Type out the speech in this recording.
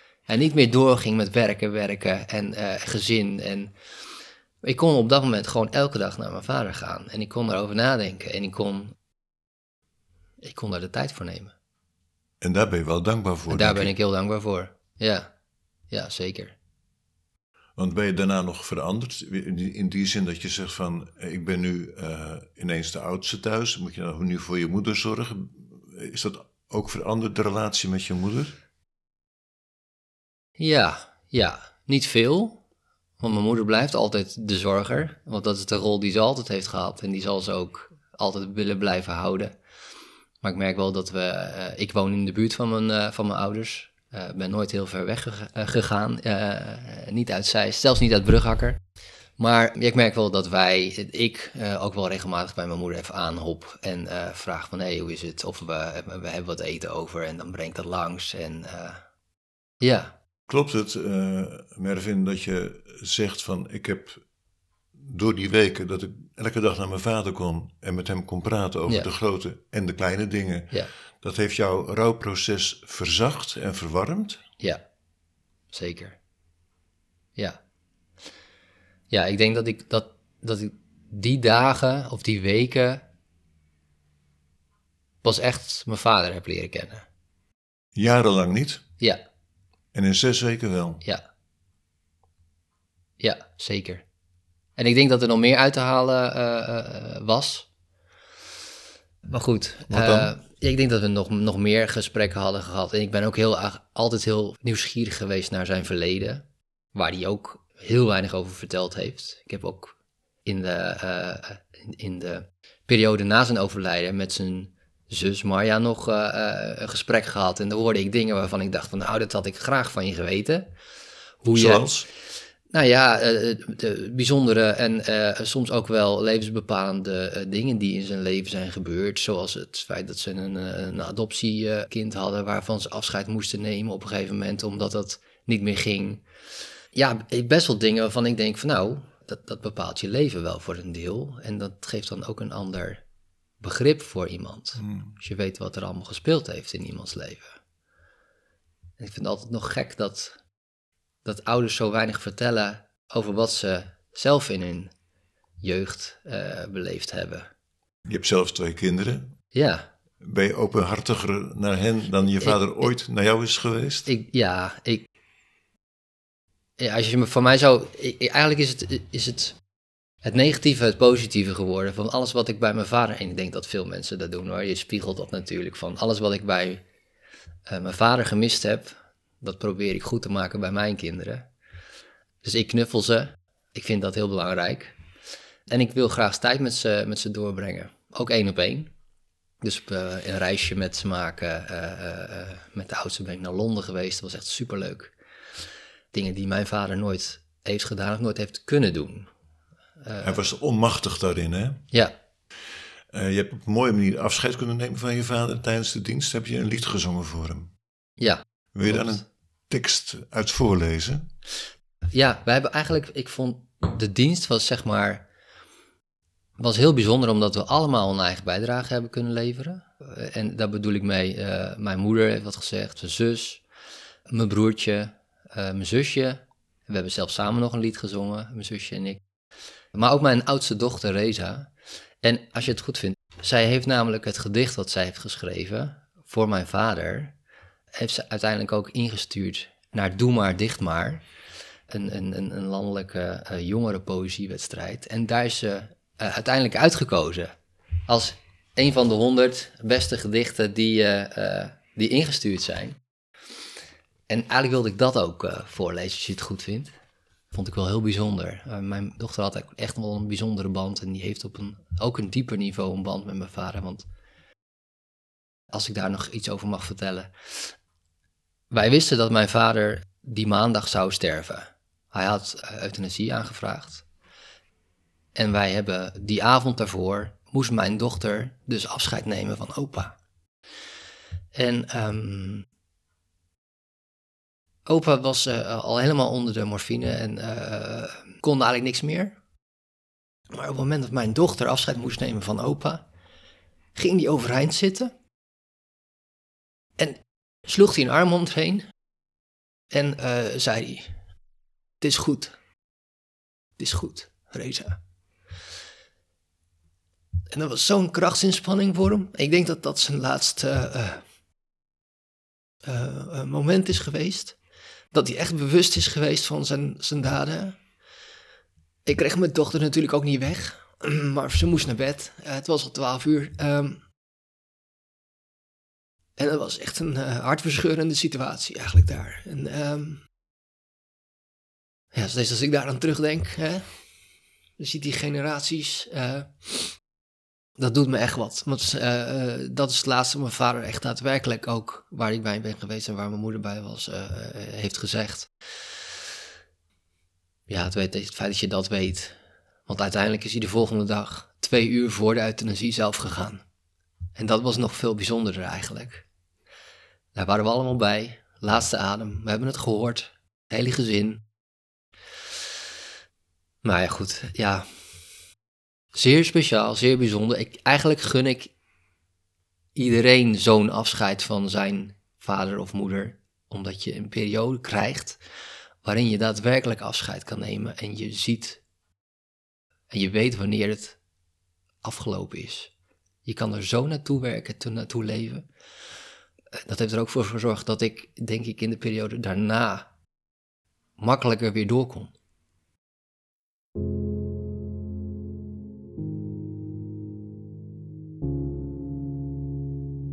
En niet meer doorging met werken, werken en eh, gezin. En ik kon op dat moment gewoon elke dag naar mijn vader gaan. En ik kon erover nadenken en ik kon, ik kon daar de tijd voor nemen. En daar ben je wel dankbaar voor. en daar ben ik heel dankbaar voor. Ja, ja zeker. Want ben je daarna nog veranderd? In die, in die zin dat je zegt van, ik ben nu eh, ineens de oudste thuis. Moet je dan nu voor je moeder zorgen? Is dat ook veranderd, de relatie met je moeder? Ja, ja, niet veel. Want mijn moeder blijft altijd de zorger. Want dat is de rol die ze altijd heeft gehad. En die zal ze ook altijd willen blijven houden. Maar ik merk wel dat we... eh, ik woon in de buurt van mijn, eh, van mijn ouders. Eh, ben nooit heel ver weg gega- gegaan. Niet uit Zeist, zelfs niet uit Brughakker. Maar ik merk wel dat wij, ik ook wel regelmatig bij mijn moeder even aanhop. En vraag van, hé, hey, hoe is het? Of we, we hebben wat eten over. En dan breng ik dat langs. En ja, Klopt het, eh, Mervin, dat je zegt van, ik heb door die weken dat ik elke dag naar mijn vader kon en met hem kon praten over Ja. de grote en de kleine dingen, ja. dat heeft jouw rouwproces verzacht en verwarmd? Ja, zeker. Ja. Ja, ik denk dat ik, dat, dat ik die dagen of die weken pas echt mijn vader heb leren kennen. Jarenlang niet Ja, en in zes weken wel. ja. Ja, zeker. En ik denk dat er nog meer uit te halen eh, eh, was. Maar goed, eh, ik denk dat we nog, nog meer gesprekken hadden gehad. En ik ben ook heel, altijd heel nieuwsgierig geweest naar zijn verleden. Waar hij ook heel weinig over verteld heeft. Ik heb ook in de, eh, in, in de periode na zijn overlijden met zijn zus Marja nog eh, eh, een gesprek gehad. En daar hoorde ik dingen waarvan ik dacht van nou, dat had ik graag van je geweten. Hoe je, Zoals? nou ja, eh, de bijzondere en soms ook wel levensbepalende dingen die in zijn leven zijn gebeurd. Zoals het feit dat ze een, een adoptiekind hadden waarvan ze afscheid moesten nemen op een gegeven moment omdat dat niet meer ging. Ja, best wel dingen waarvan ik denk van nou, dat, dat bepaalt je leven wel voor een deel. En dat geeft dan ook een ander begrip voor iemand. Hmm. Als je weet wat er allemaal gespeeld heeft in iemands leven. En ik vind het altijd nog gek dat, dat ouders zo weinig vertellen over wat ze zelf in hun jeugd eh, beleefd hebben. Je hebt zelf twee kinderen. Ja, Ben je openhartiger naar hen dan je vader ik- ooit naar jou is geweest? ik, ja, ik. Ja, als je me van mij zou. ik- eigenlijk is het, is het het negatieve het positieve geworden. Van alles wat ik bij mijn vader. En ik denk dat veel mensen dat doen hoor. Je spiegelt dat natuurlijk. Van alles wat ik bij eh, mijn vader gemist heb. Dat probeer ik goed te maken bij mijn kinderen. Dus ik knuffel ze. Ik vind dat heel belangrijk. En ik wil graag tijd met ze, met ze doorbrengen. Ook één op één. Dus eh, een reisje met ze maken. eh, met de oudste ben ik naar Londen geweest. Dat was echt superleuk. Dingen die mijn vader nooit heeft gedaan of nooit heeft kunnen doen. Hij was onmachtig daarin, hè? Ja, Eh, je hebt op een mooie manier afscheid kunnen nemen van je vader. Tijdens de dienst heb je een lied gezongen voor hem. ja. Wil je daar een tekst uit voorlezen? Ja, wij hebben eigenlijk, ik vond de dienst was zeg maar, was heel bijzonder omdat we allemaal een eigen bijdrage hebben kunnen leveren. Eh, En daar bedoel ik mee, eh, mijn moeder heeft wat gezegd, mijn zus, mijn broertje, eh, mijn zusje. We hebben zelfs samen nog een lied gezongen, mijn zusje en ik. Maar ook mijn oudste dochter Reza. En als je het goed vindt, zij heeft namelijk het gedicht dat zij heeft geschreven voor mijn vader, heeft ze uiteindelijk ook ingestuurd naar Doe maar, dicht maar. Een, een, een, landelijke uh, jongerenpoëziewedstrijd. En daar is ze uh, uiteindelijk uitgekozen als een van de honderd beste gedichten die, uh, die ingestuurd zijn. En eigenlijk wilde ik dat ook voorlezen, als je het goed vindt. Vond ik wel heel bijzonder. mijn dochter had echt wel een bijzondere band. En die heeft op een, ook een dieper niveau een band met mijn vader. Want als ik daar nog iets over mag vertellen. Wij wisten dat mijn vader die maandag zou sterven. Hij had euthanasie aangevraagd. En wij hebben die avond daarvoor, moest mijn dochter dus afscheid nemen van opa. En um, opa was uh, al helemaal onder de morfine en uh, kon eigenlijk niks meer. Maar op het moment dat mijn dochter afscheid moest nemen van opa, ging die overeind zitten. En sloeg hij een arm om heen en uh, zei hij: Het is goed. Het is goed, Reza. En dat was zo'n krachtsinspanning voor hem. Ik denk dat dat zijn laatste moment is geweest. Dat hij echt bewust is geweest van zijn, zijn daden. Ik kreeg mijn dochter natuurlijk ook niet weg. Maar ze moest naar bed. het was al twaalf uur. Um, en dat was echt een uh, hartverscheurende situatie eigenlijk daar. En um, ja, steeds als ik daar aan terugdenk, hè, je ziet die generaties, uh, dat doet me echt wat. Want uh, dat is het laatste mijn vader echt daadwerkelijk ook, waar ik bij ben geweest en waar mijn moeder bij was, heeft gezegd. Ja, het, weet, feit dat je dat weet. Want uiteindelijk is hij de volgende dag, twee uur voor de euthanasie zelf gegaan. En dat was nog veel bijzonderder eigenlijk. Daar waren we allemaal bij. Laatste adem. We hebben het gehoord. Hele gezin. Maar ja, goed. Ja. Zeer speciaal, zeer bijzonder. Ik, eigenlijk gun ik iedereen zo'n afscheid van zijn vader of moeder. Omdat je een periode krijgt waarin je daadwerkelijk afscheid kan nemen. En je ziet en je weet wanneer het afgelopen is. Je kan er zo naartoe werken, naartoe leven dat heeft er ook voor gezorgd dat ik, denk ik, in de periode daarna makkelijker weer door